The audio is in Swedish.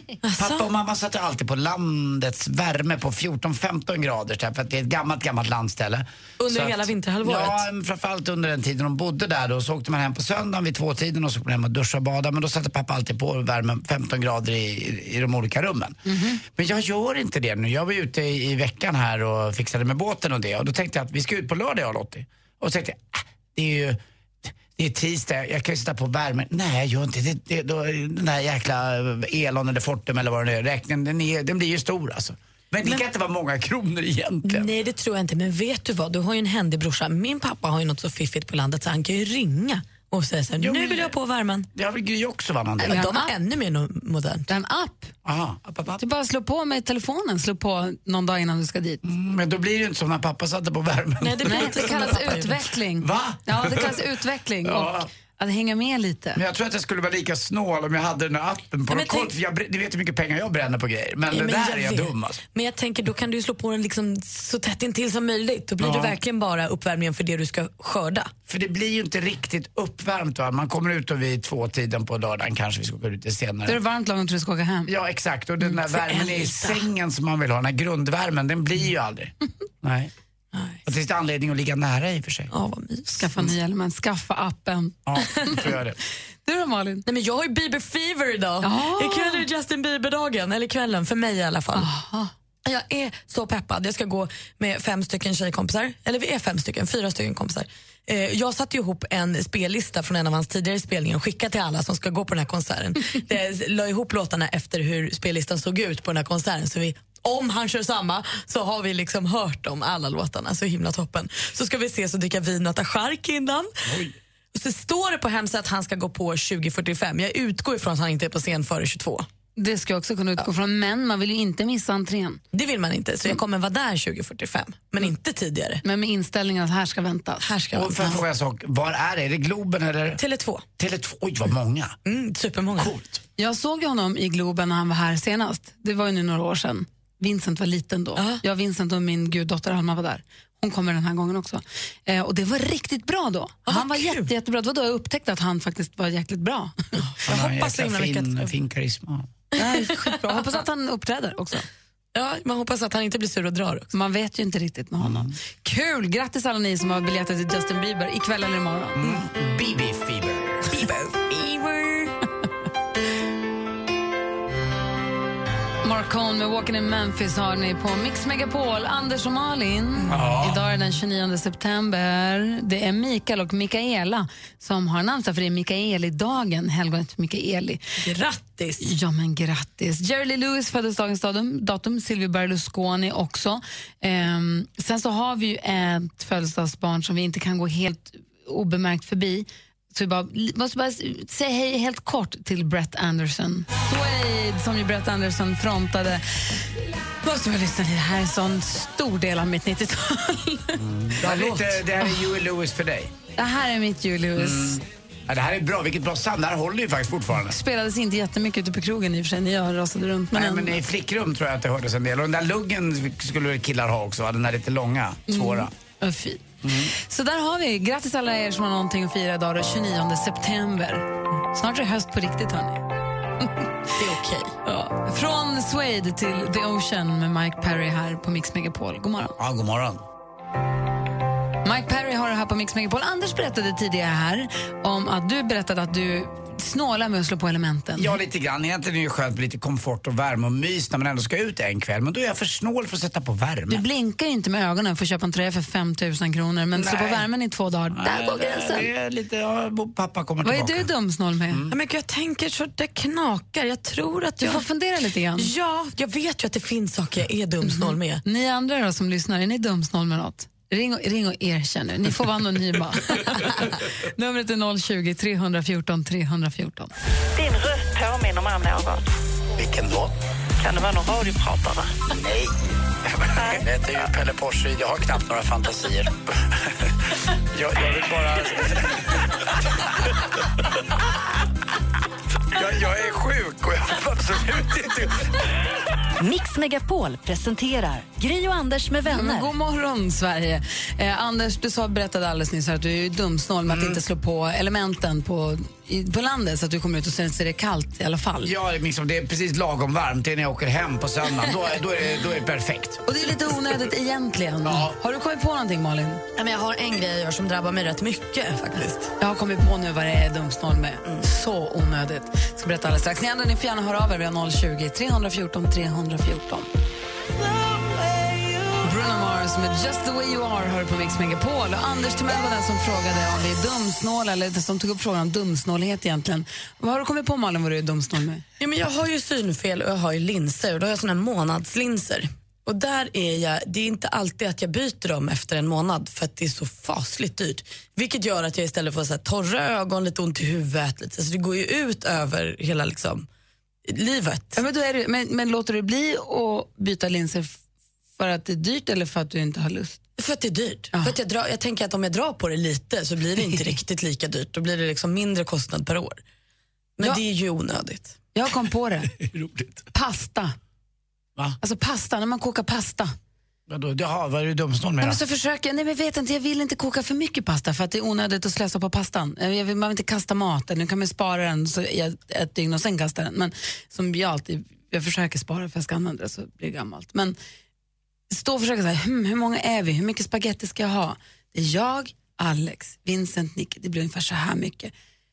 Pappa och mamma satte alltid på landets värme på 14-15 grader så här, för att det är ett gammalt, gammalt landställe. Under Så hela vinterhalvåret? Ja, men framförallt under den tiden de bodde där då. Så åkte man hem på söndagen vid tvåtiden och så åkte man hem och duscha och bada. Men då satte pappa alltid på värmen 15 grader i, i de olika rummen. Mm-hmm. Men jag gör inte det nu. Jag var ute i, i veckan här och fixade med båten och det. Och då tänkte jag att vi ska ut på lördag jag och Lottie. Och så tänkte jag, ah, det är ju det är tisdag, jag kan ju sätta på värmen. Nej, jag gör inte det. det då, den där jäkla Elon eller Fortum eller vad det nu är, räkningen, den, är, den blir ju stor alltså. Men det kan inte vara många kronor egentligen. Nej, det tror jag inte. Men vet du vad? Du har ju en händig brorsa. Min pappa har ju något så fiffigt på landet så han kan ju ringa och säga så här, Jo, nu men- vill jag på värmen. Det har väl Gry också va? Amanda? Men de har ännu mer no- modernt. Det är en app. Aha. app, app, app. Du bara slår på med telefonen, slår på någon dag innan du ska dit. Men då blir det ju inte som när pappa satte på värmen. Nej, det blir Nej, inte det som när kallas pappa gjorde. utveckling. Va? Ja, det kallas utveckling Ja. och att hänga med lite. Men jag tror att jag skulle vara lika snål om jag hade den här appen på men något konto. tänk- för jag br- Du vet hur mycket pengar jag bränner på grejer. Men Ja, det men där är jag vet. dum alltså. Men jag tänker, då kan du ju slå på den liksom så tätt intill som möjligt. Då blir det verkligen bara uppvärmningen för det du ska skörda. För det blir ju inte riktigt uppvärmt va. Man kommer ut och vid två tiden på lördagen kanske, vi ska gå ut lite senare. Då är det varmt lagom till du ska åka hem. Mm, Ja exakt, och den där värmen i elda. sängen som man vill ha, den här grundvärmen, den blir ju aldrig. Nej. Nej. Och det finns det anledning att ligga nära i och för sig. Ja, vad mys. Skaffa en ny element, skaffa appen. Ja, då får jag det. Du då Malin? Nej, men jag har ju Bieber fever idag. Ja. Ikväll är det Justin Bieber-dagen, eller kvällen för mig i alla fall. Jag är så peppad. Jag ska gå med fem stycken tjejkompisar, eller vi är fem stycken, fyra stycken kompisar. Eh, jag satte ju ihop en spellista från en av hans tidigare spelningar och skickade till alla som ska gå på den här konserten. Det Eh, la ihop låtarna efter hur spellistan såg ut på den här konserten. Så vi, om han kör samma så har vi liksom hört om alla låtarna. Så himla toppen. Så ska vi se så dricka vin och äta chark innan. Och så står det på hemsidan att han ska gå på 20.45. Jag utgår ifrån att han inte är på scen före 22. Det ska jag också kunna utgå från, men man vill ju inte missa entrén. Det vill man inte, så jag kommer vara där 20.45. Men inte tidigare. Men med inställningen att här ska väntas. Här ska Och för jag att fråga en sak, var är det? Är det Globen eller? Tele2. Tele2? Oj, vad många. Mm, supermånga. Coolt. Jag såg ju honom i Globen när han var här senast. Det var ju nu några år sedan. Vincent var liten då. Ja. Jag, Vincent och min guddotter Alma var där. Hon kommer den här gången också. Eh, och det var riktigt bra då. han var kul. jätte, jättebra. Det var då jag upptäckte att han faktiskt var jäkligt bra. Jag hoppas så himla mycket att- fin, fin karisma. Jag hoppas att han uppträder också. Ja, man hoppas att han inte blir sur och drar också. Mm. Man vet ju inte riktigt med honom. Kul! Grattis alla ni som har biljetter till Justin Bieber ikväll eller imorgon. Mm. Mm. BB Fever. Mark Cohn med Walking in Memphis har ni på Mix Megapol. Anders och Malin, idag är det den 29 september. Det är Mikael och Mikaela som har namnsdag för det är Mikaeli-dagen, helgonet Mikaeli. Grattis! Ja, men grattis. Jerry Lee Lewis föddes dagens datum, datum Silvio Berlusconi också. Ehm, sen så har vi ju ett födelsedagsbarn som vi inte kan gå helt obemärkt förbi. Så vi bara, li- måste bara s- säga hej helt kort till Brett Anderson. Suede, som ju Brett Anderson frontade. Måste bara lyssna till det här, är en sån stor del av mitt 90-tal. Det här, är lite, det här är Huey Lewis för dig. Det här är mitt Jerry Lewis. Mm. Ja, det här är bra, vilket bra sound. Det här håller ju faktiskt fortfarande. Spelades inte jättemycket ute på krogen i och för sig när jag rasade runt. Men Nej, ändå. men I flickrum tror jag att det hördes en del. Och den där luggen skulle killar ha också, va? den där lite långa, Mm. svåra. Vad fint. Så där har vi. Grattis alla er som har någonting att fira idag, den 29 september. Snart är det höst på riktigt, hörni. Det är okej. Ja. Från Suede till The Ocean med Mike Perry här på Mix Megapol. God morgon. Ja, god morgon. Mike Perry har det här på Mix Megapol. Anders berättade tidigare här om att du berättade att du snålar med att slå på elementen. Ja, lite grann. Egentligen är det ju skönt med lite komfort och värme och mys när man ändå ska ut en kväll. Men då är jag för snål för att sätta på Du värmen. blinkar ju inte med ögonen för att köpa en tröja för 5 000 kronor men slå på Nej. värmen i två dagar, där går Det gränsen. är lite, ja, pappa kommer Vad är tillbaka. Mm. du dumsnål med? Ja, men jag tänker så det knakar. Jag tror att Du jag... får fundera lite grann. Mhm. Ja, jag vet ju att det finns saker jag är dumsnål med. Ni andra då som lyssnar, är ni dumsnål med något? Ring och, ring och erkänn nu. Ni får vara anonyma. Numret är 020 314 314. Din röst påminner mig om någon. Vilken då? Kan det vara någon radiopratare? Nej. Det heter ju Pelle Porsche. Jag har knappt några fantasier. Jag, jag vill bara... Jag, jag är sjuk och jag vill absolut inte... Mix Megapol presenterar Gri och Anders med Ja, men vänner. god morgon, Sverige. Eh, Anders, du sa, berättade alldeles nyss här att du är ju dumsnål med att inte slå på elementen på, i, på landet så att du kommer ut och sen så är det kallt i alla fall. Ja, liksom, det är precis lagom varmt. Det är när jag åker hem på söndag. Då, då, är, det- då är det perfekt. Och det är lite onödigt egentligen. Har du kommit på någonting, Malin? Ja, men jag har en grej jag gör som drabbar mig rätt mycket faktiskt. Mm. Jag har kommit på nu vad det är dumsnål med. Så onödigt. Jag ska berätta alldeles strax. Ni andra ni får gärna höra av er. Vi har 020 314 314. Bruno Mars med Just the way you are hör på Mix Megapol. Och Anders Timell var den som frågade om vi är dumsnåla eller som tog upp frågan om dumsnålhet egentligen. Vad har du kommit på Malin vad du är dumsnål med? Ja, men jag har ju synfel och jag har ju linser. Och då har jag såna här månadslinser. Och där är jag, det är inte alltid att jag byter dem efter en månad för att det är så fasligt dyrt. Vilket gör att jag istället får så här torra ögon, lite ont i huvudet. Lite. Så det går ju ut över hela liksom, livet. Ja, men, då är det, men, men låter du bli att byta linser f- för att det är dyrt eller för att du inte har lust? För att det är dyrt. För att jag, drar, jag tänker att om jag drar på det lite så blir det inte riktigt lika dyrt. Då blir det liksom mindre kostnad per år. Men Ja. det är ju onödigt. Jag kom på det. Pasta. Va? Alltså pasta, när man kokar pasta. Vadå? Jaha, vad är du dumsnål med Nej, då? men så försöker jag, nej men vet inte, jag vill inte koka för mycket pasta för att det är onödigt att slösa på pastan. Eh, Jag vill, man vill inte kasta maten, nu kan man spara den så i ett- ett dygn och sen kasta den. Men som jag alltid, jag försöker spara för att jag ska använda det så blir det gammalt. Men stå och försöka säga, hmm, hur många är vi, hur mycket spaghetti ska jag ha? Det är jag, Alex, Vincent, Nick, det blir ungefär så här mycket.